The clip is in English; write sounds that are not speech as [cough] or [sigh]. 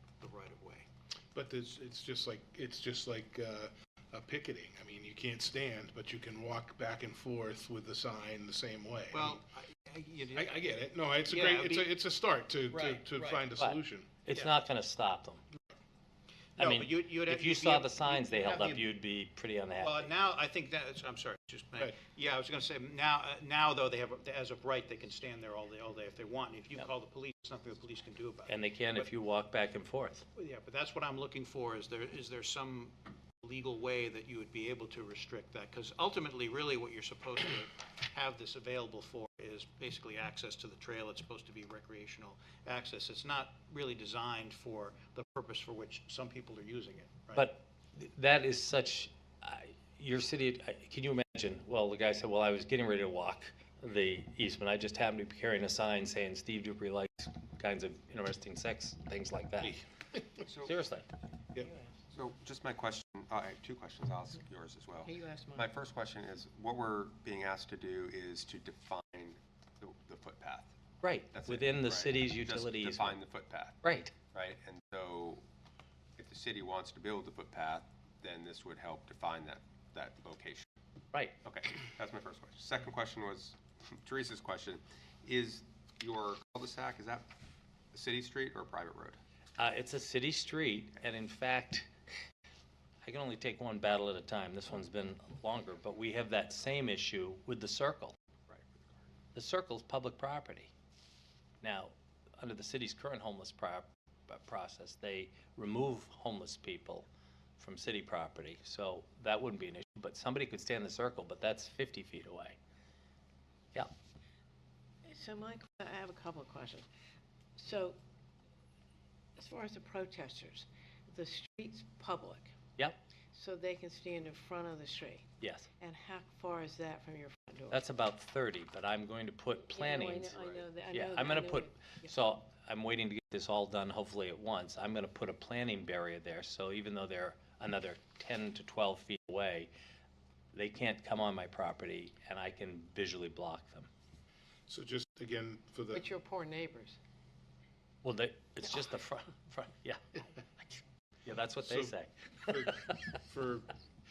the right-of-way. But it's, it's just like, it's just like uh, a picketing. I mean, you can't stand, but you can walk back and forth with the sign the same way. I Well, mean, I- I- you I, I get it. No, it's a Yeah, great, it'd it's be- a, it's a start to, to, Right, to right. find a But- solution. It's not gonna stop them. I No, mean, but you- you'd have- if you you'd be saw ab- the signs they you'd have held the up, ab- you'd be pretty Well, unhappy. now, I think that's, I'm sorry, just, a minute. Right. yeah, I was gonna say, now, uh, now, though, they have, as of right, they can stand there all day, all day if they want. If you call the police, there's nothing the police can do about it. And they can if you walk back and forth. Yeah, but that's what I'm looking for, is there, is there some legal way that you would be able to restrict that? Because ultimately, really, what you're supposed to have this available for is basically access to the trail. It's supposed to be recreational access. It's not really designed for the purpose for which some people are using it, right? But th- that is such, I- your city, I- can you imagine? Well, the guy said, well, I was getting ready to walk the Eastman. I just happened to be carrying a sign saying Steve Dupree likes kinds of interesting sex, things like [laughs] that. So, Seriously. so just my question, uh, I have two questions, I'll ask yours as well. You asked My mine. first question is, what we're being asked to do is to define the the footpath. Right, That's it, within the right? city's Just utility easement. Define the footpath, Right, right? And so if the city wants to build the footpath, then this would help define that, that location. right. Okay, that's my first question. Second question was [laughs] Teresa's question. Is your cul-de-sac, is that a city street or a private road? Uh, it's a city street, and in fact, I can only take one battle at a time. This one's been longer, but we have that same issue with the circle. Right. The circle's public property. Now, under the city's current homeless pro- uh, process, they remove homeless people from city property, so that wouldn't be an issue. But somebody could stay in the circle, but that's 50 feet away. Yeah, So Mike, I have a couple of questions. So, as far as the protesters, the street's public, yep, so they can stand in front of the street. yes. And how far is that from your front door? That's about 30, but I'm going to put You know, I know- plantings. I know that- I Yeah, know that- I'm I gonna know put, that. Yeah. so I'm waiting to get this all done hopefully at once. I'm gonna put a planting barrier there, so even though they're another ten to twelve feet away, they can't come on my property and I can visually block them. So just again, for the, But your poor neighbors. Well, they, it's [laughs] just the front, front, yeah. Yeah, that's what they So- say. for- for